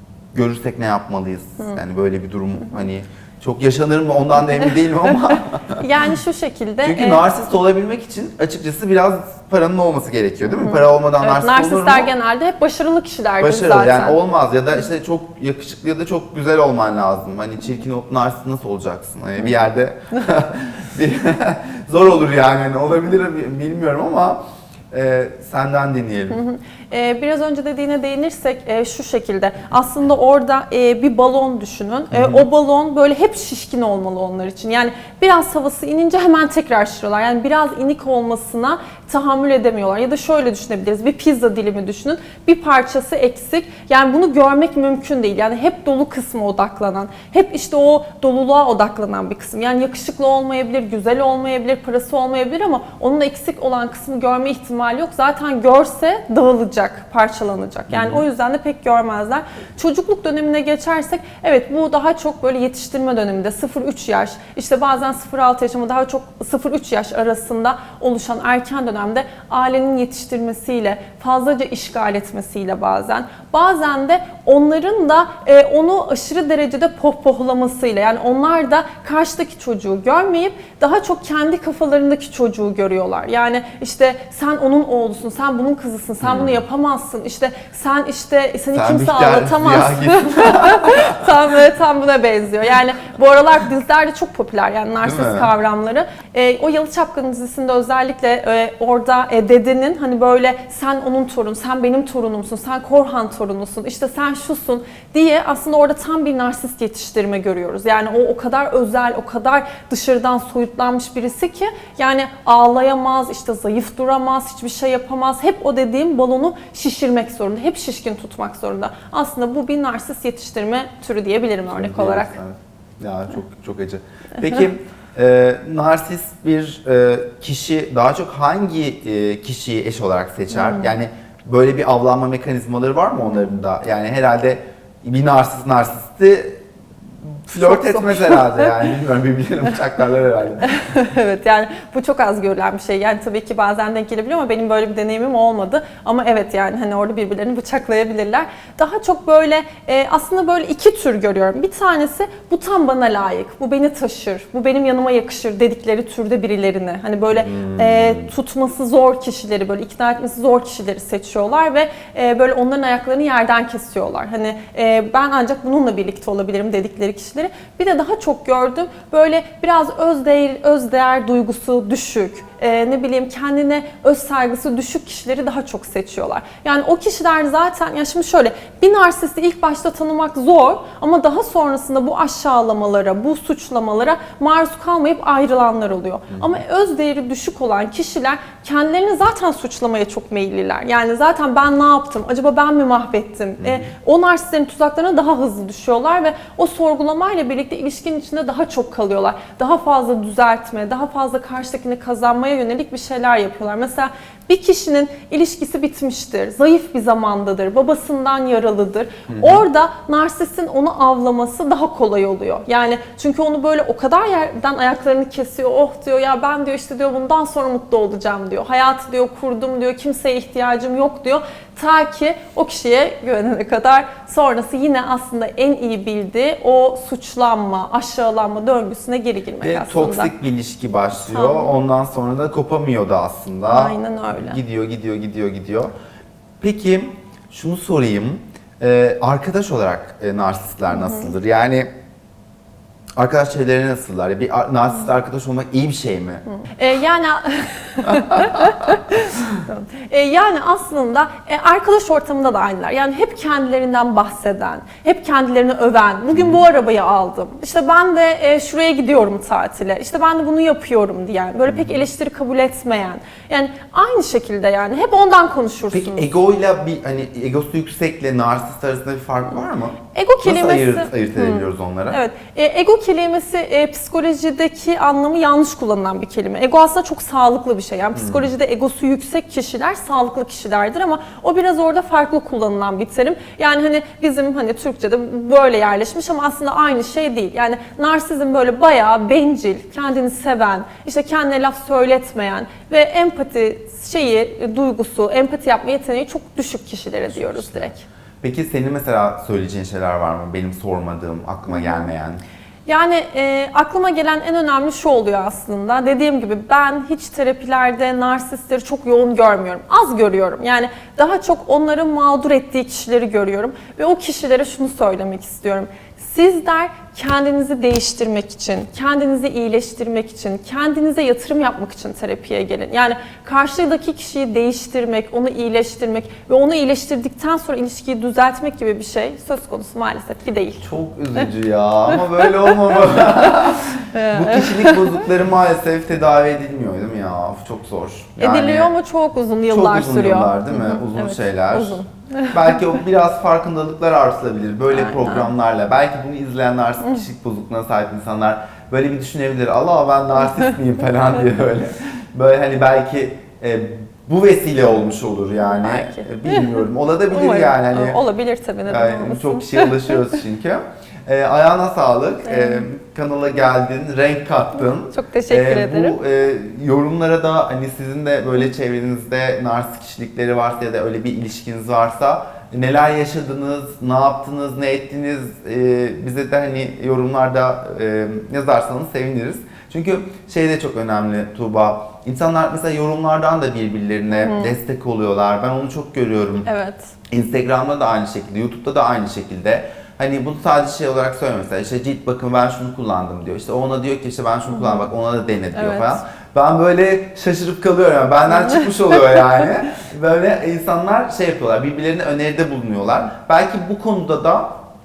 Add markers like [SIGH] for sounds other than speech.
görürsek ne yapmalıyız? Yani böyle bir durum hani çok yaşanır mı ondan da emin değilim ama [LAUGHS] Yani şu şekilde... çünkü e, narsist olabilmek için açıkçası biraz paranın olması gerekiyor değil mi? Para olmadan evet, narsist olur mu? narsistler genelde hep başarılı kişilerdir Başarılı zaten. yani olmaz ya da işte çok yakışıklı ya da çok güzel olman lazım. Hani çirkin olup narsist nasıl olacaksın? Hani bir yerde [LAUGHS] [LAUGHS] zor olur yani. Hani olabilir mi bilmiyorum ama e, senden dinleyelim. Ee, biraz önce dediğine değinirsek e, şu şekilde aslında orada e, bir balon düşünün. E, o balon böyle hep şişkin olmalı onlar için. Yani biraz havası inince hemen tekrar şişiriyorlar. Yani biraz inik olmasına tahammül edemiyorlar. Ya da şöyle düşünebiliriz. Bir pizza dilimi düşünün. Bir parçası eksik. Yani bunu görmek mümkün değil. Yani hep dolu kısmı odaklanan, hep işte o doluluğa odaklanan bir kısım. Yani yakışıklı olmayabilir, güzel olmayabilir, parası olmayabilir ama onun eksik olan kısmı görme ihtimali yok. Zaten görse dağılacak, parçalanacak. Yani o yüzden de pek görmezler. Çocukluk dönemine geçersek evet bu daha çok böyle yetiştirme döneminde 0-3 yaş, işte bazen 0-6 yaş ama daha çok 0-3 yaş arasında oluşan erken dönemde ailenin yetiştirmesiyle, fazlaca işgal etmesiyle bazen, bazen de onların da e, onu aşırı derecede pohpohlamasıyla yani onlar da karşıdaki çocuğu görmeyip daha çok kendi kafalarındaki çocuğu görüyorlar. Yani işte sen onun oğlusun, sen bunun kızısın, sen bunu yapamazsın. İşte sen işte seni Sen kimse gibisin. [LAUGHS] tam tam buna benziyor. Yani bu aralar dizilerde çok popüler yani narsist kavramları. Ee, o Yalı Çapkın dizisinde özellikle e, orada e, dedenin hani böyle sen onun torun, sen benim torunumsun, sen Korhan torunusun, işte sen şusun diye aslında orada tam bir narsist yetiştirme görüyoruz. Yani o o kadar özel, o kadar dışarıdan soyutlanmış birisi ki yani ağlayamaz, işte zayıf duramaz, hiçbir şey yapamaz. Hep o dediğim balonu şişirmek zorunda, hep şişkin tutmak zorunda. Aslında bu bir narsist yetiştirme türü diyebilirim örnek olarak. Evet. Ya çok çok acı. Peki e, narsist bir e, kişi daha çok hangi e, kişiyi eş olarak seçer? Hmm. Yani böyle bir avlanma mekanizmaları var mı onların da? Yani herhalde bir narsist narsisti flört etmez herhalde yani [LAUGHS] bilmiyorum birbirlerini bıçaklarlar herhalde. [LAUGHS] evet yani bu çok az görülen bir şey. Yani tabii ki bazen denk gelebiliyor ama benim böyle bir deneyimim olmadı. Ama evet yani hani orada birbirlerini bıçaklayabilirler. Daha çok böyle e, aslında böyle iki tür görüyorum. Bir tanesi bu tam bana layık, bu beni taşır, bu benim yanıma yakışır dedikleri türde birilerini. Hani böyle e, tutması zor kişileri, böyle ikna etmesi zor kişileri seçiyorlar ve e, böyle onların ayaklarını yerden kesiyorlar. Hani e, ben ancak bununla birlikte olabilirim dedikleri kişileri. Bir de daha çok gördüm böyle biraz özdeğer, özdeğer duygusu düşük, e, ne bileyim kendine öz saygısı düşük kişileri daha çok seçiyorlar. Yani o kişiler zaten ya şimdi şöyle bir narsisti ilk başta tanımak zor ama daha sonrasında bu aşağılamalara, bu suçlamalara maruz kalmayıp ayrılanlar oluyor. Ama öz değeri düşük olan kişiler kendilerini zaten suçlamaya çok meyilliler. Yani zaten ben ne yaptım? Acaba ben mi mahvettim? E, o narsistlerin tuzaklarına daha hızlı düşüyorlar ve o sorgulamak çabayla birlikte ilişkinin içinde daha çok kalıyorlar. Daha fazla düzeltme, daha fazla karşıdakini kazanmaya yönelik bir şeyler yapıyorlar. Mesela bir kişinin ilişkisi bitmiştir, zayıf bir zamandadır, babasından yaralıdır. Orada narsistin onu avlaması daha kolay oluyor. Yani çünkü onu böyle o kadar yerden ayaklarını kesiyor. Oh diyor ya ben diyor işte diyor bundan sonra mutlu olacağım diyor. Hayatı diyor kurdum diyor. Kimseye ihtiyacım yok diyor. Ta ki o kişiye güvenene kadar sonrası yine aslında en iyi bildiği o suçlanma, aşağılanma döngüsüne geri girmek Ve aslında. toksik bir ilişki başlıyor. Tamam. Ondan sonra da kopamıyordu aslında. Aynen öyle. Gidiyor, gidiyor, gidiyor, gidiyor. Peki şunu sorayım. Ee, arkadaş olarak e, narsistler nasıldır? Yani arkadaş çevreleri nasıllar? Bir ar- narsist arkadaş olmak iyi bir şey mi? E, yani. [LAUGHS] E, yani aslında e, arkadaş ortamında da aynılar. Yani hep kendilerinden bahseden, hep kendilerini öven. Bugün bu arabayı aldım. İşte ben de e, şuraya gidiyorum tatile. İşte ben de bunu yapıyorum diyen. Böyle pek eleştiri kabul etmeyen. Yani aynı şekilde yani hep ondan konuşursunuz. Peki egoyla bir hani egosu yüksekle narsist arasında bir fark var mı? Ego Nasıl kelimesi ayırt, ayırt Hı. edebiliyoruz onlara? Evet. E, ego kelimesi e, psikolojideki anlamı yanlış kullanılan bir kelime. Ego aslında çok sağlıklı bir şey. Yani psikolojide egosu yüksek kişiler sağlıklı kişilerdir ama o biraz orada farklı kullanılan bir terim. Yani hani bizim hani Türkçe'de böyle yerleşmiş ama aslında aynı şey değil. Yani narsizm böyle bayağı bencil, kendini seven, işte kendine laf söyletmeyen ve empati şeyi, duygusu, empati yapma yeteneği çok düşük kişilere diyoruz direkt. Peki senin mesela söyleyeceğin şeyler var mı? Benim sormadığım, aklıma gelmeyen. Yani e, aklıma gelen en önemli şu oluyor aslında. Dediğim gibi ben hiç terapilerde narsistleri çok yoğun görmüyorum. Az görüyorum. Yani daha çok onların mağdur ettiği kişileri görüyorum. Ve o kişilere şunu söylemek istiyorum. Sizler kendinizi değiştirmek için, kendinizi iyileştirmek için, kendinize yatırım yapmak için terapiye gelin. Yani karşıdaki kişiyi değiştirmek, onu iyileştirmek ve onu iyileştirdikten sonra ilişkiyi düzeltmek gibi bir şey söz konusu maalesef ki değil. Çok üzücü ya ama böyle olmamalı. [LAUGHS] Bu kişilik bozuklukları maalesef tedavi edilmiyor değil mi ya? Çok zor. Yani Ediliyor ama çok uzun yıllar çok uzun sürüyor. yıllar değil mi? Hı hı, Uzun evet, şeyler. Uzun. Belki o biraz farkındalıklar artırılabilir böyle Aynen. programlarla. Belki bunu izleyen narsist kişilik bozukluğuna sahip insanlar böyle bir düşünebilir. Allah ben narsist [LAUGHS] miyim falan diye böyle. Böyle hani belki e, bu vesile olmuş olur yani. Belki. E, Bilmiyorum. Olabilir Umarım. yani. Hani, Olabilir tabii neden yani olmasın. çok kişiye ulaşıyoruz çünkü. [LAUGHS] E, ayağına sağlık. E, kanala geldin, renk kattın. Çok teşekkür Ee, ederim. Bu e, yorumlara da hani sizin de böyle çevrenizde narsist kişilikleri varsa ya da öyle bir ilişkiniz varsa neler yaşadınız, ne yaptınız, ne ettiniz e, bize de hani yorumlarda e, yazarsanız seviniriz. Çünkü şey de çok önemli Tuğba. İnsanlar mesela yorumlardan da birbirlerine destek oluyorlar. Ben onu çok görüyorum. Evet. Instagram'da da aynı şekilde, YouTube'da da aynı şekilde. Hani bunu sadece şey olarak söylemiyor mesela işte cilt bakımı ben şunu kullandım diyor. İşte ona diyor ki işte ben şunu kullandım bak ona da dene diyor Evet. falan. Ben böyle şaşırıp kalıyorum yani benden çıkmış oluyor yani. Böyle insanlar şey yapıyorlar birbirlerine öneride bulunuyorlar. Belki bu konuda da